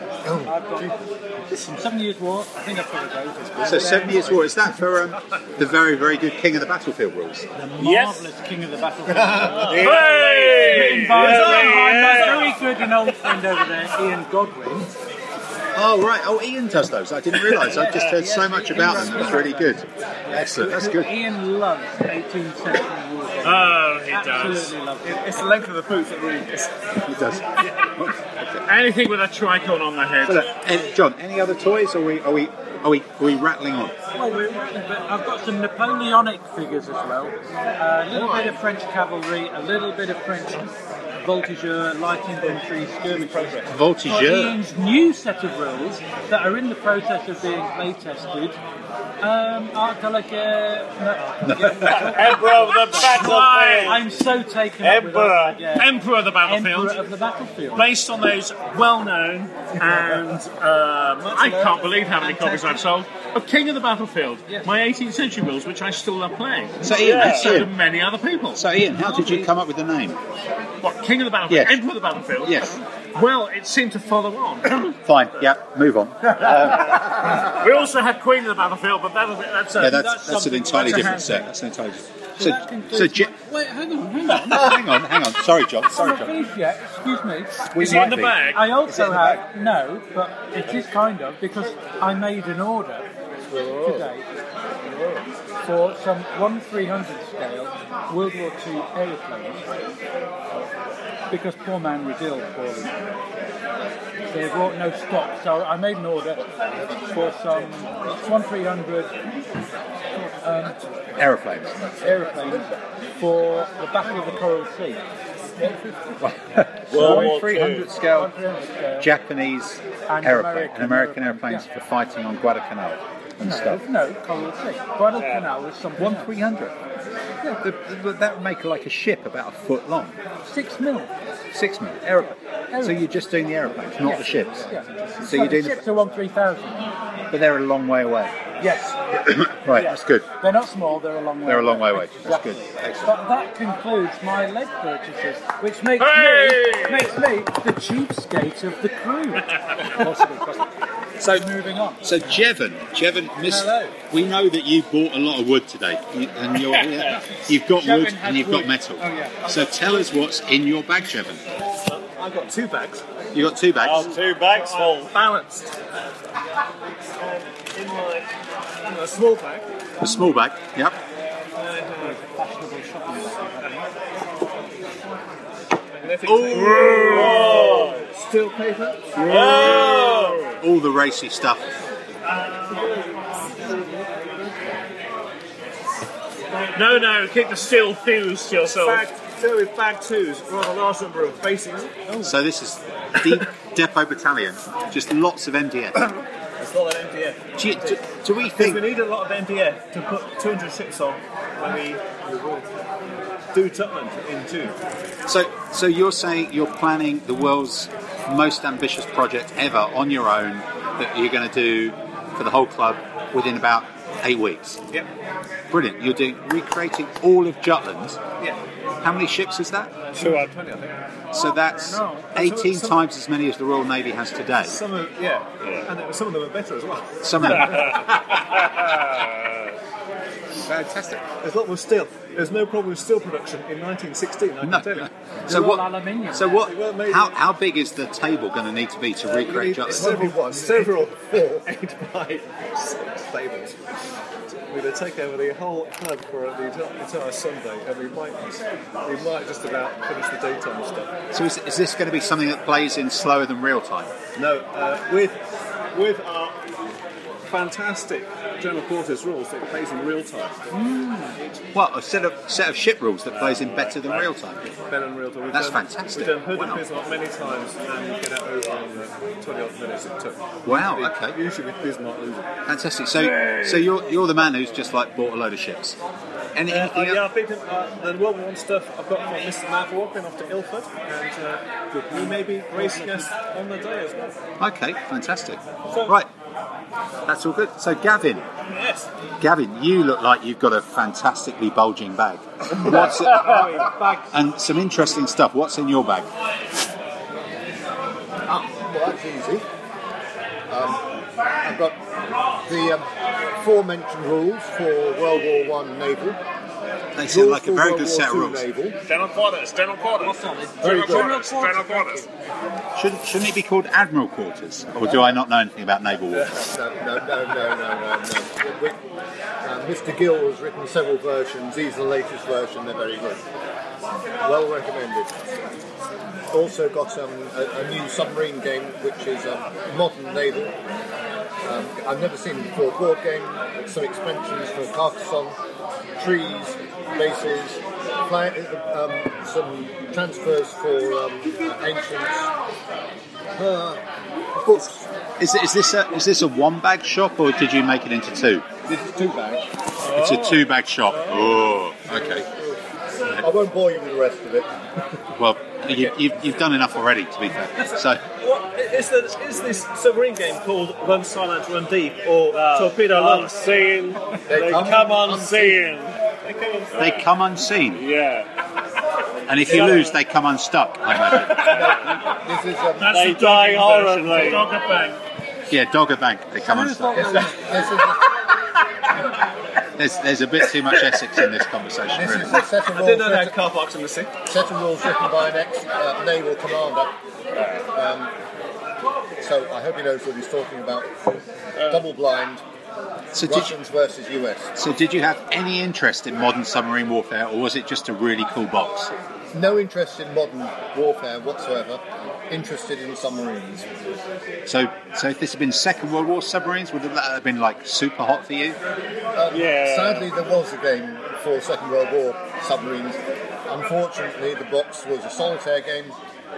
Oh. I've got listen, Seven Years War. I think I've got those. so Seven Years War is that for um, the very very good King of the Battlefield rules? The Yes. marvelous King of the Battlefield. Hey! Written by Yeah. my very good and old friend over there, Ian Godwin. Oh right, oh Ian does those. I didn't realise. I've just heard so much about them. That's really good. Excellent. That's good. Ian loves 18th century war games. Oh, he does. Absolutely loves it. It's the length of the boots that really is. It does. Anything with a tricorn on the So, head. look, and John, any other toys? Or are we are we are we are we rattling on? Well, we're right, but I've got some Napoleonic figures as well. Uh, a little bit of French cavalry, a little bit of French voltigeur, light infantry, skirmishers. Got Voltigeur. Ian's new set of rules that are in the process of being play tested. Um, Art Delegate. No, Emperor of the battlefield. I'm so taken Emperor. up with Art- yeah. Emperor of the battlefield. Emperor of the battlefield. Based on those well-known and um, I can't believe how many copies I've sold of King of the Battlefield, Yes. my 18th century rules, which I still love playing. So Ian, that's So do Ian. many other people. So Ian, how did you come up with the name? What King of the Battlefield, Yes. Emperor of the Battlefield? Yes. Well, it seemed to follow on. Fine. Yeah. Move on. we also have Queen of the Battlefield, but that, that's a, Yeah, that's, that's an something- entirely that's a different set. hand. That's an entirely different. So that So, concludes so Je- my- Wait, hang on, hang on. hang on, hang on. Sorry, John. I'm Sorry, not John. finished yet. Excuse me. We is it in might the be. bag? I also have no, but it is kind of because I made an order today for some one three hundred scale World War II aeroplanes because poor man was ill poorly. They brought no stock, so I made an order for some one three hundred Aeroplanes. aeroplanes for the Battle of the Coral Sea. World uh, War 300 Two. scale. 1,300 scale. Japanese aeroplane And American and American aeroplane, airplanes yeah. for fighting on Guadalcanal and stuff. No, Coral Sea. Guadalcanal was something. One else. three hundred. Yeah, the, the, but that would make like a ship about a foot long. Six mil. Six mil aeroplane. So you're just doing the airplanes, not the ships. Yeah. So you're doing, ships the, are one three thousand. but they're a long way away. Yes, Right, that's good. they're not small. They're a long way. They're a long way away. That's Exactly. good. Excellent. But that concludes my leg purchases, which makes Hey! me makes me the cheapskate of the crew. possibly, possibly. So moving on. So Jevon, Jevon, Miss, Hello. we know that you bought a lot of wood today, you, and you're, yeah, you've got Jevon wood has and you've got wood. metal. Oh, yeah. So tell us what's in your bag, Jevon. I've got two bags. You got two bags. Um, Oh, two bags full. Uh, Balanced. In my, in my small bag, A small bag. Yep. magnetic Oh. tape, steel paper, Oh. All the racy stuff. No, no, keep the steel fuse to yourself. bag, filled with bag twos, rather large number of facings. So this is the depot battalion. Just lots of MDF. It's not an MDF. Do, you- do, do we Because we think? need a lot of MDF to put 200 ships on when we do Tutland in June. So, so you're saying you're planning the world's most ambitious project ever on your own that you're going to do for the whole club within about eight weeks. Yep. Brilliant. You're doing recreating all of Jutland. Yeah. How many ships is that? 220, I think. So that's No. 18 Some- times as many as the Royal Navy has today. Some of yeah, and it- some of them are better as well. Some of them. Fantastic. There's a lot more steel. There's no problem with steel production in 1916, I can No. tell you. So They're all what? aluminium. So what? They weren't made How, of- how big is the table going to need to be to recreate It's justice? Several, what, several four, eight by six tables. We're going to take over the whole club for the entire entire Sunday, and we might, we might just about finish the daytime stuff. So is, is this going to be something that plays in slower than real time? No, uh, with with our fantastic general quarters rules, it plays in real time. Well, a set of set of ship rules that plays in better than real time. Better in real time. We've That's done, fantastic. We've done Hood Wow. and Bismarck many times, and we get it over on the 20 odd minutes it took. Wow, Usually- okay. Usually with Bismarck losing. Fantastic. So so you're you're the man who's just like bought a load of ships. Any, Uh, anything yeah, else? I've been to, uh, the World War One stuff. I've got from Mr. Matt Walker off to Ilford, and uh, he may be racing us on the day as well. Okay, fantastic. Right. That's all good. So Gavin, Yes. Gavin, you look like you've got a fantastically bulging bag. What's Oh, it, and some interesting stuff. What's in your bag? Ah, Well, that's easy. Um, I've got the um, aforementioned rules for World War One naval. They sound rules like for a very World good War set of Two rules. Naval. General quarters, general quarters. General quarters, general quarters. Shouldn't, shouldn't it be called Admiral Quarters? Or do I not know anything about naval war? No, no, no, no, no, no. no. We- we- uh, Mr. Gill has written several versions. These are the latest version. They're very good. Well recommended. Also got um, a, a new submarine game, which is um, modern naval. Um, I've never seen it before. Board game. Some expansions for Carcassonne, trees, bases, fly, uh, um, some transfers for um, uh, ancients. Uh, books. Is, is this a is this a one bag shop or did you make it into two? This is two bags. It's a two bag shop. Oh, okay. I won't bore you with the rest of it. Well, you, you've, you've done enough already, to be fair. So, What is, the, is this submarine game called Run Silent, Run Deep or Torpedo Lance? Unseen. They come unseen. they come unseen, Yeah. and if you lose, they come unstuck. I imagine. This is um, That's They the die dogger version, horribly. the Dogger bank. Yeah, Dogger Bank, they come unstuck. this is this is a, There's there's a bit too much Essex in this conversation. this is Really. a set of I didn't rules know they had written, car parks in the sea. set of rules written by an ex uh, naval commander. Um, so I hope he knows what he's talking about. Uh. Double blind So did you, Russians versus US. so did you have any interest in modern submarine warfare, or was it just a really cool box? No interest in modern warfare whatsoever. Interested in submarines. So so if this had been Second World War submarines, would that have been like super hot for you? Yeah. Sadly, there was a game for Second World War submarines. Unfortunately, the box was a solitaire game